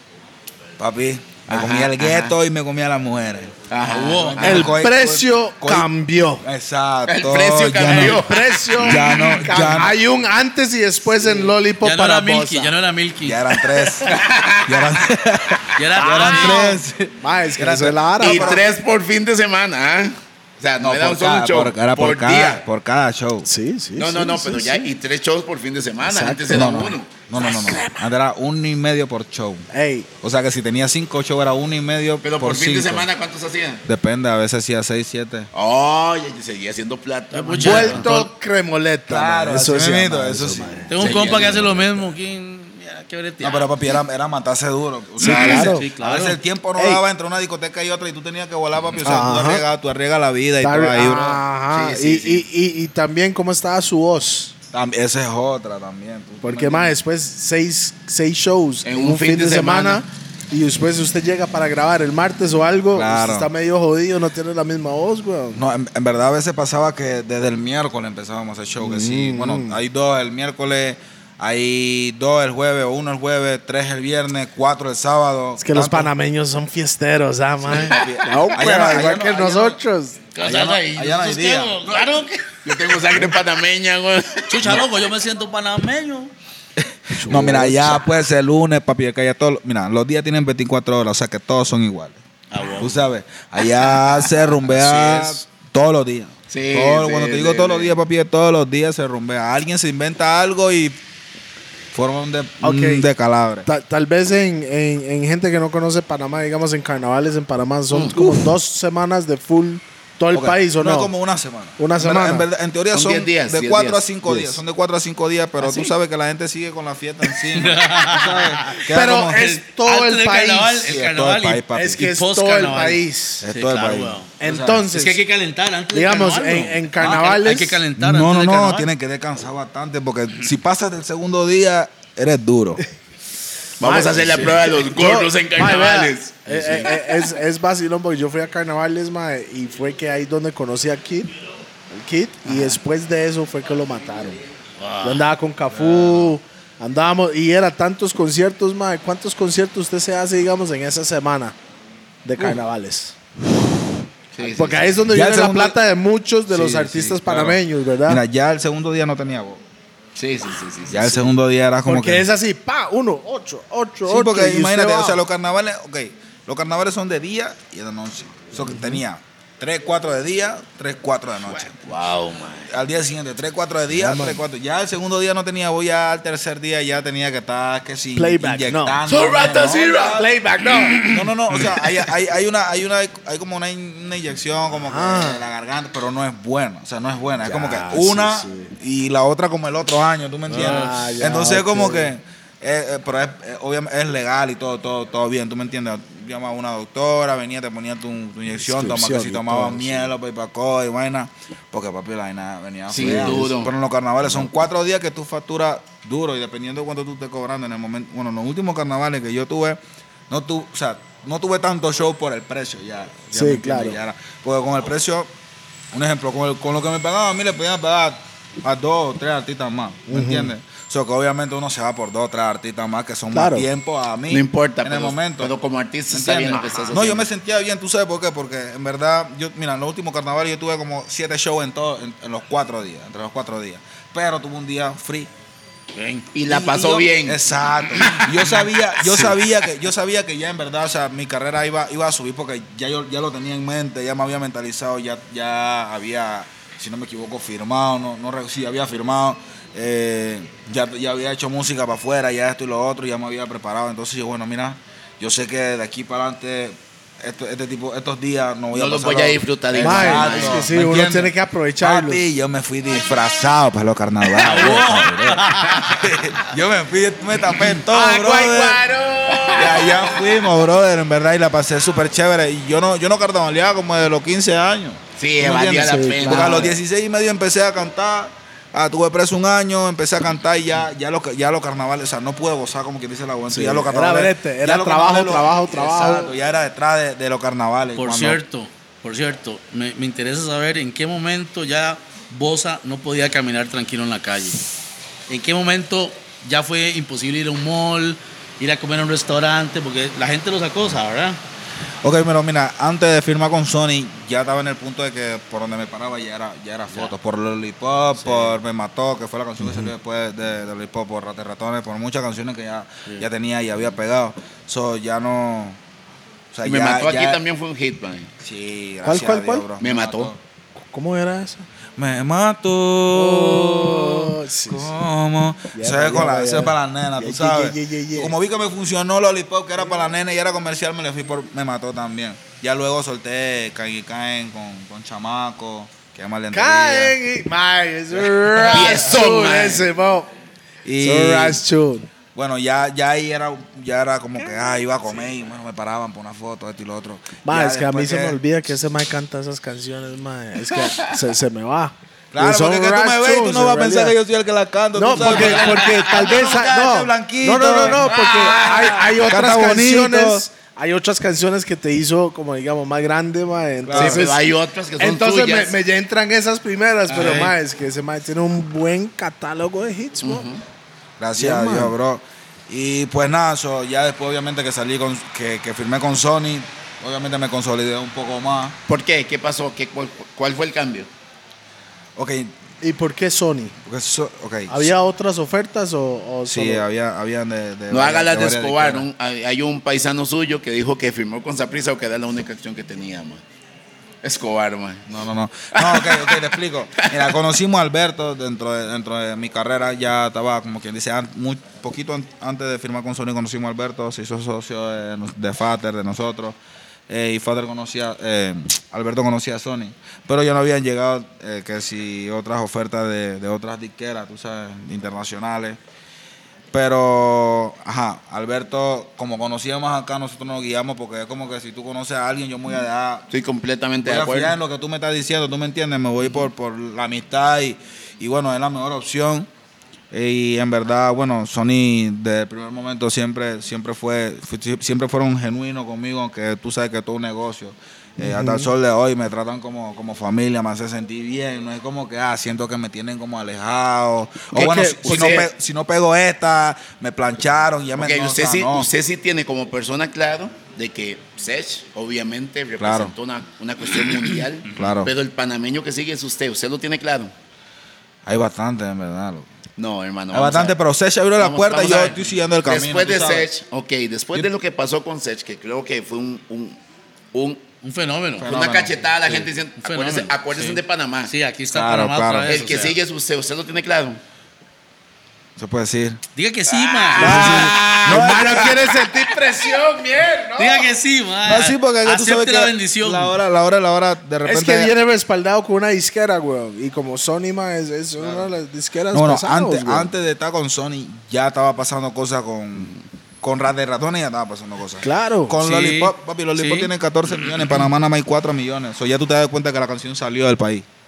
Papi, me Ajá, comía el ajá. gueto y me comía las mujeres. Ajá. Wow. El Co- precio co- cambió. Exacto. El precio ya cambió. El precio. Ya no, cam- ya no. Hay un antes y después en Lollipop Ya no para era Milky, Bosa. ya no era no- Milky. ya eran tres. ya eran, Ya era, ya eran Ah, tres. Ma, es que Era- eso es la vara, y Ah, pero- tres por fin de semana, ¿ah? O sea, no, No, era un por solo cada, show. por, era por, por cada, día. por cada show. Sí, sí. no, sí, no, no, sí, pero sí. ya. Y tres shows por fin de semana. Exacto. Antes era No, no, uno. no, no, no, no. Antes era uno y medio por show. Ey, O sea que si tenía cinco shows era uno y medio Pero por, fin de cinco. semana, ¿cuántos hacían? Depende, a veces hacía 6, 7. Oye, seguía haciendo plata. man. Mucha- vuelto cremoleta. Claro, man, así sí, mismito, man, eso sí. man. Tengo un Sí, compa ya que no. hace lo mismo. ¿Quién? Mira, qué bretea. No, pero papi, era, era matarse duro. O sea, Sí, a veces- claro. Sí, A claro. veces el tiempo no Ey. daba entre una discoteca y otra y tú tenías que volar, papi. O sea, tú Ajá. arriesgas, tú arriesgas la vida y todo Tar- ahí, bro. Ajá. Sí, sí, y, sí. Y, y, y también cómo estaba su voz. Tam- esa es otra también. tú- Porque más después seis, seis shows en un, fin, de, semana. y después usted llega para grabar el martes o algo, Claro. usted está medio jodido, no tiene la misma voz, weón. No, en, en verdad a veces pasaba que desde el miércoles empezábamos el show. Que sí, Mm. bueno, hay dos el miércoles, hay dos el jueves, o uno el jueves, tres el viernes, cuatro el sábado. Es que los tantos- panameños son fiesteros, ah, man. no, Allá pero no, allá igual no, que allá no. nosotros. Allá no- ahí. allá no hay día. Claro que. Yo tengo sangre panameña, güey. Chucha, loco, yo me siento panameño. No, mira, ya puede ser lunes, papi, que allá todos, mira, los días tienen 24 horas, o sea que todos son iguales. Ah, bueno. Tú sabes, allá se rumbea Así es. todos los días. Sí, Todo- sí, cuando te sí, digo todos sí. los días, papi, es todos los días se rumbea. Alguien se inventa algo y forma un, de, un Ok. decalabre. Ta- tal vez en, en- en gente que no conoce Panamá, digamos en carnavales en Panamá, son como dos semanas de full todo el Mm. Ok, país, ¿o no? es como una semana. Una En verdad- semana. En, verdad- en teoría Son son, 10 días, de 10 4 a días. 5 días. Son de 4 a 5 días, pero tú sabes que la gente sigue con la fiesta encima. Tú sabes, queda Pero como- es todo Antes el del país. Carnaval, Sí, el es carnaval todo el y- país, papi. Es que y es todo el post-carnaval. país. Es Sí, todo el claro, país. weón. Entonces, Es que hay que calentar antes del digamos, carnaval, en- weón. en carnavales- Hay que calentar no, no, antes del no, carnaval. tienen que descansar bastante porque si pasas del segundo día, eres duro. Vamos Madre, a hacer la sí. prueba de los gordos Yo- en Mae, vea, carnavales. eh, eh, eh, es, es vacilón porque yo fui a carnavales, mae, y fue que ahí donde conocí a Kid. el Kid y después de eso fue que lo mataron. Yo andaba con Cafú, andábamos, y era tantos conciertos, mae. ¿Cuántos conciertos usted se hace, digamos, en esa semana de carnavales? Sí, sí, Porque sí. ahí es donde Ya el viene la segundo- plata de muchos de Sí, los sí, artistas claro. panameños, ¿verdad? Mira, ya el segundo día no tenía voz. Sí, sí, sí, sí. sí, Ya el sí. segundo día era como Porque que... es así, pa, uno, ocho, ocho, Sí, ocho. y porque usted imagínate, va. o sea, los carnavales, ok, los carnavales son de día y de noche. Eso que tenía 3, 4 de día, 3, 4 de noche. Wow, man. Al día siguiente, 3, 4 de día, 3, 4. Ya el segundo día no tenía voy ya al tercer día ya tenía que estar, que sí, Playback, no. inyectando. Son ratas, no, sirva. ya. Playback, no. No, no, no, o sea, hay, hay, hay una, hay, una, hay como una, in- una inyección como que en la garganta, pero no es buena, o sea, no es buena. es como que Ah. Ya, una sí, y la otra como el otro año, ¿tú me entiendes? Ah, ya, Entonces es como ok. que, eh, eh, pero es, eh, obviamente es legal y todo, todo, todo bien, ¿tú me entiendes? Llama a una doctora, venía, te ponía tu, tu inyección, toma que Inscripción si y tomaba todo, sí. miel, o pepacó y vaina, porque papi la vaina venía Sí, fea. duro. Pero en los carnavales son cuatro días que tú facturas duro y dependiendo de cuánto tú estés cobrando en el momento. Bueno, en los últimos carnavales que yo tuve, no tu, o sea, no tuve tanto show por el precio ya. ya Sí, me entiendes, claro. ya era- porque con el precio, un ejemplo, con, el- con lo que me pagaban a mí le podían pagar a dos o tres artistas más, ¿me entiendes? O sea, que obviamente uno se va por dos o tres artistas más que son Claro. más tiempo a mí. No importa, en pero, el momento. pero como artista ¿Me está bien lo que entiendes? estás No, yo haciendo. me sentía bien, tú sabes por qué, porque en verdad, yo, mira, en los últimos carnavales yo tuve como siete shows en, todo, en, en los cuatro días, entre los cuatro días. Pero tuve un día free. Bien. Y la pasó yo- bien. Exacto. Yo sabía, yo sabía que, yo sabía que ya en verdad, o sea, mi carrera iba, iba a subir porque ya yo ya lo tenía en mente, ya me había mentalizado, ya, ya había, si no me equivoco, firmado, no, no re- sí, había firmado, eh, ya, ya había hecho música para afuera, ya esto y lo otro, ya me había preparado. Entonces yo, bueno, mira, yo sé que de aquí para adelante. esto- este tipo, estos días no voy a No los pasar voy a los- disfrutar de Exacto, nada. Es que sí, ¿me uno entiendes? tiene que aprovecharlos. Papi, yo me fui disfrazado para los carnavales. Yo me fui, me tapé en todo, Ah, brother. Y allá fuimos, brother, en verdad, y la pasé súper chévere. Y yo no, yo no carnavaleaba como de los 15 años. Sí, ¿Tú me valía entiendes? la Sí, pena. Porque a los 16 y medio empecé a cantar. Ah, tuve preso un año, empecé a cantar y ya, ya, los, ya los carnavales, o sea, no pude gozar como quien dice la buena. ya los era carnavales. brete, ya era los trabajo, carnavales trabajo, Exacto, trabajo. ya era detrás de, de los carnavales. Por cuando- cierto, por cierto, me, me interesa saber en qué momento ya Bosa no podía caminar tranquilo en la calle. En qué momento ya fue imposible ir a un mall, ir a comer a un restaurante, porque la gente los acosa, ¿verdad? Ok, pero mira, antes de firmar con Sony, ya estaba en el punto de que por donde me paraba ya era, ya era fotos. Por Lollipop, por Me Mató, que fue la canción que salió después de, de Lollipop, por Ratas y Ratones, por muchas canciones que ya, ya tenía y había pegado. So, ya no. O sea, Y me ya- mató aquí ya- también fue un hit, man. Sí, ¿Cuál, gracias. cuál, a Dios, cuál? bro. Me mató. ¿Cómo era eso? Me mató. Oh, sí, sí. ¿Cómo? Ya, Eso es ya, con la- ya, eso ya. es para la nena, Ya, tú ya, sabes. ya, ya, ya. Como vi que me funcionó Lollipop, que era para la nena y era comercial, me le fui por. Me mató también. Ya luego solté Caen y Caen con, con Chamaco, que es más lentería. Caen y. Mae, es un eso, mae. ese, mo. Y Es un rash tune. bueno, ya, ya ahí era, ya era como que ah, iba a comer y bueno, me paraban por una foto, esto y lo otro. Mae, Ya es que a mí después se me olvida que ese mae canta esas canciones, mae. Es que se, se me va. Claro, Son porque que tú rash me ves y tú tunes, no en vas a pensar realidad. que yo soy el que la canto. No, tú sabes. porque, porque tal Ah, vez. no, cállate, No, blanquito. no, no, no, no, porque Ah, hay, hay otras canta bonito. canciones. Hay otras canciones que te hizo, como digamos, más grande, mae. Sí, Entonces, pero hay otras que son entonces me, tuyas. me ya entran esas primeras, pero Ajá. mae, es que ese mae tiene un buen catálogo de hits, mo. Gracias Yeah, a man. Dios, bro. Y pues nada, so, ya después obviamente que salí con, que, que firmé con Sony, obviamente me consolidé un poco más. ¿Por qué? ¿Qué pasó? ¿Qué, cuál, cuál fue el cambio? Ok, ¿Y por qué Sony? porque so- okay. ¿Había otras ofertas o, o Sí, solo- había, habían de, de No varias- haga las de varias Escobar. disqueras. un- hay hay un paisano suyo que dijo que firmó con Saprisa o que era la única acción que tenía, man. Escobar, man. No, no, no. No, ok, ok, te explico. Mira, conocimos a Alberto dentro de, dentro de mi carrera. Ya estaba, como quien dice, an- muy poquito an- antes de firmar con Sony, conocimos a Alberto. Se hizo socio de, nos- de Fater, de nosotros. Eh, y Fater conocía, eh, Alberto conocía a Sony. Pero ya no habían llegado, eh, que si otras ofertas de, de otras disqueras, tú sabes, internacionales. Pero, ajá, Alberto, como conocíamos acá, nosotros nos guiamos porque es como que si tú conoces a alguien, yo me voy a dejar Estoy completamente de voy a fiar en acuerdo. lo que tú me estás diciendo, tú me entiendes, me voy por, por la amistad y, y bueno, es la mejor opción. Eh, Y en verdad, bueno, Sony desde el primer momento siempre, siempre fue, fue- siempre fueron genuinos conmigo, aunque tú sabes que todo es un negocio. Eh, Hasta el sol de hoy me tratan como, como familia, me hace sentir bien. No es como que, ah, siento que me tienen como alejado. O Es bueno, que- si, si no porque- pe- si no pego esta, me plancharon, ya me Porque no, o usted, sea, sí, no. usted sí tiene como persona claro de que Sech obviamente representó una, una cuestión mundial, Claro. pero el panameño que sigue es usted, usted lo tiene claro. Hay bastante, en verdad. loco. No, hermano. Es vamos a bastante, ver. pero Sech abrió la Vamos- puerta y vamos yo a ver. estoy siguiendo el camino. Después tú de sabes. Sech, ok, después de lo que pasó con Sech, que creo que fue un, un- un- Un fenómeno. Fenómeno. una cachetada a la Sí. gente diciendo, Un fenómeno. acuérdense, acuérdense Sí. de Panamá. Sí, aquí está Claro, Panamá otra claro. vez, El o que sea. sigue es usted, usted lo tiene claro. Se puede decir. Diga que sí, Ah. ma. No, Hermano, quiere sentir presión, mierda. ¿no? Diga que sí, ma. No, sí, porque tú Acepte sabes que Ah, la bendición. La hora, la hora, la hora, de repente. Es que viene respaldado con una disquera, güey. Y como Sony, ma, es, es una de las disqueras No, no, pesados, antes, güey. antes de estar con Sony, ya estaba pasando cosas con. Con Rad de Ratones ya estaba pasando cosas. Claro. Con Sí. Lollipop, papi, Lollipop Sí. tiene 14 millones, en Panamá nada más hay 4 millones. So, ya tú te das cuenta que la canción salió del país.